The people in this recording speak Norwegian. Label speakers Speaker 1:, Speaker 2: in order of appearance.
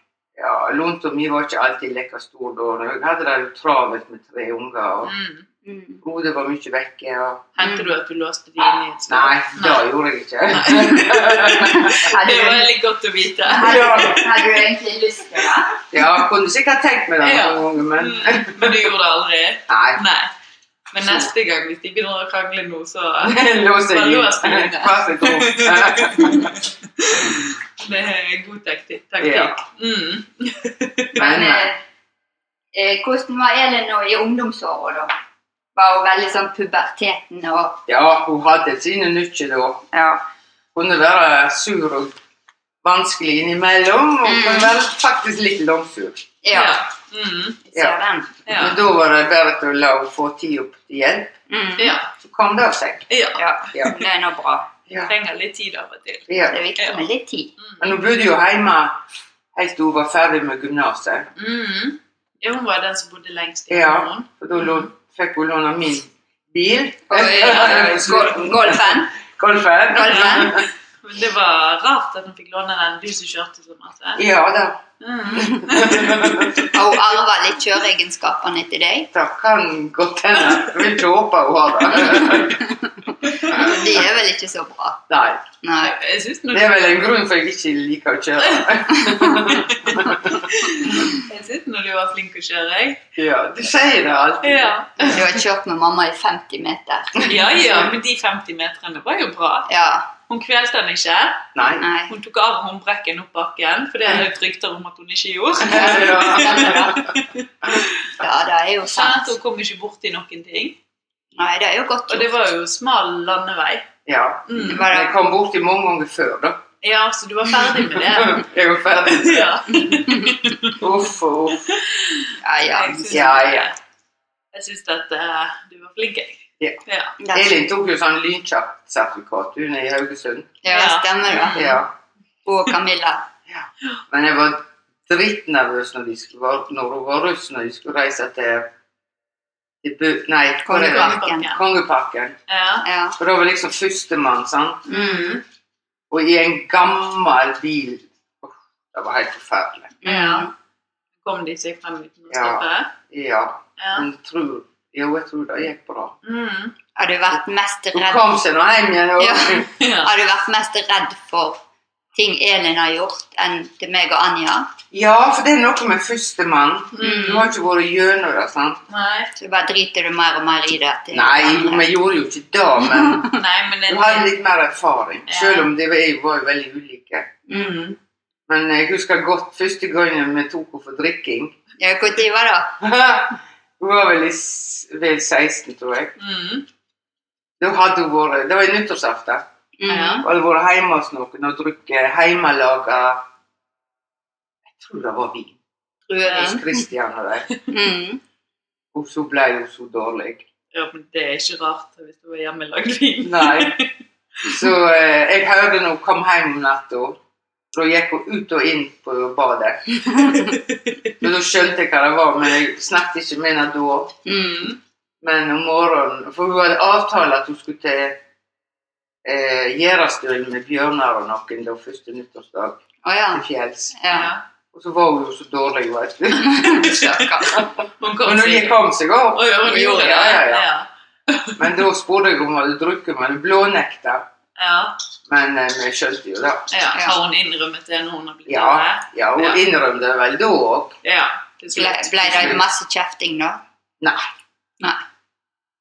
Speaker 1: Ja, Lunta mi var ikke alltid like stor da. Jeg hadde det jo travelt med tre unger, og
Speaker 2: Mm.
Speaker 3: Mm.
Speaker 1: hodet var mye vekke. og...
Speaker 2: Hendte du at du låste de inn i et skap?
Speaker 1: Nei, det
Speaker 2: Nei.
Speaker 1: gjorde jeg ikke.
Speaker 3: Hadde
Speaker 2: Det var
Speaker 3: du,
Speaker 2: veldig godt å vite.
Speaker 3: hadde du egentlig lyst til det?
Speaker 1: Ja, jeg kunne sikkert tenkt meg det noen ganger, men
Speaker 2: Mm. Men du gjorde det aldri?
Speaker 1: nei.
Speaker 2: Nei. Men neste gang, hvis de begynner å krangle nå, så
Speaker 1: Lås deg
Speaker 2: Bare lås deg
Speaker 1: inn.
Speaker 2: inne.
Speaker 1: Pass deg på.
Speaker 2: Det er god taktikk. taktikk.
Speaker 1: Ja.
Speaker 2: Mm.
Speaker 3: Men
Speaker 1: Men
Speaker 3: eh, eh, hvordan var Elin nå i ungdomsåra, da? Var hun veldig sånn puberteten og
Speaker 1: ja, hun hadde sine nykker da.
Speaker 3: Ja.
Speaker 1: kunne være sur og vanskelig innimellom, og
Speaker 3: Mm.
Speaker 1: kunne være faktisk litt langsur.
Speaker 3: ja.
Speaker 2: Mm.
Speaker 3: jeg Ser den.
Speaker 2: Ja.
Speaker 1: Men da var det bedre til å la henne få tid opp til hjelp.
Speaker 3: Mm.
Speaker 2: ja.
Speaker 1: Så kom det av seg.
Speaker 2: Ja.
Speaker 3: Ja.
Speaker 1: Ja.
Speaker 3: Det er nå bra.
Speaker 1: Ja.
Speaker 2: Trenger litt tid av og til. Mm.
Speaker 1: Ja.
Speaker 3: Det er viktig med litt tid.
Speaker 1: Men hun bodde jo hjemme helt til hun var ferdig med gymnaset.
Speaker 2: Mm. Ja, hun var den som bodde lengst i
Speaker 1: Ja.
Speaker 2: kommunen.
Speaker 1: Og da lå- fikk hun låne min bil.
Speaker 3: Og eh, gol- golfen.
Speaker 1: Golfen.
Speaker 3: Golfen.
Speaker 2: Men det var rart at hun fikk låne den, du som kjørte eh? så masse.
Speaker 1: Ja da,
Speaker 2: Mm.
Speaker 3: Og hun arva litt kjøreegenskapene etter deg.
Speaker 1: det kan godt hende. Jeg vil ikke håpe hun har det.
Speaker 3: Det Altså, er vel ikke så bra.
Speaker 1: Nei.
Speaker 3: Nei.
Speaker 2: Jeg synes når
Speaker 1: Det er vel en grunn for at jeg ikke liker å kjøre.
Speaker 2: Jeg synes når du var flink å kjøre, jeg.
Speaker 1: Ja, du sier det alltid.
Speaker 2: Ja.
Speaker 3: Du har kjørt med mamma i 50 meter.
Speaker 2: ja, ja, men de 50 meterne var jo bra.
Speaker 3: Ja.
Speaker 2: Hun kvelte han ikke.
Speaker 1: Nei.
Speaker 3: Nei.
Speaker 2: Hun tok av håndbrekken opp bakken, for det er det rykter om at hun ikke gjorde.
Speaker 1: Ja.
Speaker 3: Ja, det er jo
Speaker 2: Sånn at
Speaker 3: sant.
Speaker 2: hun kom ikke borti noen ting.
Speaker 3: Nei, det er jo godt
Speaker 2: Og det
Speaker 3: gjort.
Speaker 2: var jo smal landevei.
Speaker 1: ja.
Speaker 2: Mm.
Speaker 3: Var
Speaker 1: Jeg
Speaker 3: det-
Speaker 1: kom borti mange ganger før, da.
Speaker 2: Ja, så du var ferdig med det.
Speaker 1: Jeg var ferdig.
Speaker 2: Ja.
Speaker 1: Uff og uff.
Speaker 3: Ja, ja.
Speaker 2: Jeg synes
Speaker 1: Ja, ja.
Speaker 2: Jeg syns at eh, du var flink, jeg.
Speaker 1: Ja.
Speaker 2: Ja.
Speaker 1: Elin tok jo sånn lynkjapt sertifikat, hun er i Haugesund.
Speaker 3: Ja,
Speaker 2: Ja.
Speaker 3: stemmer det.
Speaker 1: Ja.
Speaker 3: Og Camilla.
Speaker 1: Men jeg var dritnervøs når, de skulle være- når hun var russ, når de skulle reise til, til Bu... Nei, hvor er det?
Speaker 3: Kongeparken.
Speaker 1: Kongeparken.
Speaker 2: Ja.
Speaker 3: Ja.
Speaker 1: For da var liksom førstemann, sant.
Speaker 3: Mm.
Speaker 1: Og i en gammel bil Uff, Det var helt forferdelig.
Speaker 3: Mm.
Speaker 2: ja. Kom de seg frem uten å
Speaker 1: Ja.
Speaker 2: stoppe?
Speaker 1: Ja.
Speaker 2: Ja.
Speaker 1: Men tror, jo, jeg tror det gikk bra.
Speaker 2: Mm.
Speaker 3: Har du vært mest
Speaker 1: Hun
Speaker 3: redd,
Speaker 1: kom seg nå hjem igjen. og-
Speaker 3: Ja.
Speaker 2: ja.
Speaker 3: har du vært mest redd for ting Elin har gjort, enn til meg og Anja?
Speaker 1: Ja, for det er noe med førstemann. Du har ikke vært gjennom det, sant?
Speaker 2: Nei.
Speaker 3: Så bare driter du mer og mer i det? til-
Speaker 1: Nei, jo, vi gjorde jo ikke det, men
Speaker 2: Nei, men
Speaker 1: Du
Speaker 2: en,
Speaker 1: hadde litt mer erfaring,
Speaker 2: Ja.
Speaker 1: selv om de var, var jo veldig ulike.
Speaker 2: eh,
Speaker 3: Mm.
Speaker 1: Men jeg husker godt første gangen vi tok henne for drikking.
Speaker 3: Ja, Hvor tid var det?
Speaker 1: hun var vel, i, s- vel 16, tror jeg.
Speaker 2: mm.
Speaker 1: Da hadde hun vært, det var i nyttårsaften.
Speaker 3: Mm.
Speaker 2: Ja.
Speaker 1: Hun hadde vært hjemme hos noen og drukket hjemmelaga Jeg tror det var vin. Hos
Speaker 3: Druer.
Speaker 1: Christian og de.
Speaker 3: Mm.
Speaker 1: Og så ble hun så dårlig.
Speaker 2: ja, men det er ikke rart hvis du er hjemmelagd vin.
Speaker 1: Nei. Så eh, jeg hørte når hun kom hjem om natta. Da gikk hun ut og inn på badet. Men da skjønte jeg hva det var, men jeg snakket ikke med henne da.
Speaker 3: Mm.
Speaker 1: Men om morgenen For hun hadde avtalt at hun skulle til eh, Gjerastølen med Bjørnar og noen da første nyttårsdag
Speaker 3: Å ja.
Speaker 1: til fjells.
Speaker 3: ja.
Speaker 1: Og så var hun jo så dårlig, vet du.
Speaker 3: Stakkar.
Speaker 2: Hun
Speaker 1: Men
Speaker 2: kom
Speaker 1: når de
Speaker 2: seg.
Speaker 1: kom seg opp
Speaker 2: Å ja, hun gjorde det.
Speaker 1: Ja, ja, ja.
Speaker 2: ja.
Speaker 1: Men da spurte jeg om hun hadde drukket, men hun blånekta.
Speaker 2: ja.
Speaker 1: Men eh, vi skjønte jo det.
Speaker 2: Ja, Har hun innrømmet det når hun har blitt
Speaker 1: Ja,
Speaker 2: hjemme?
Speaker 1: ja hun
Speaker 2: Ja.
Speaker 1: innrømte det vel da òg.
Speaker 2: Ja. til
Speaker 3: Ble,
Speaker 2: slutt.
Speaker 3: ble det masse kjefting da?
Speaker 1: Nei.
Speaker 3: Nei.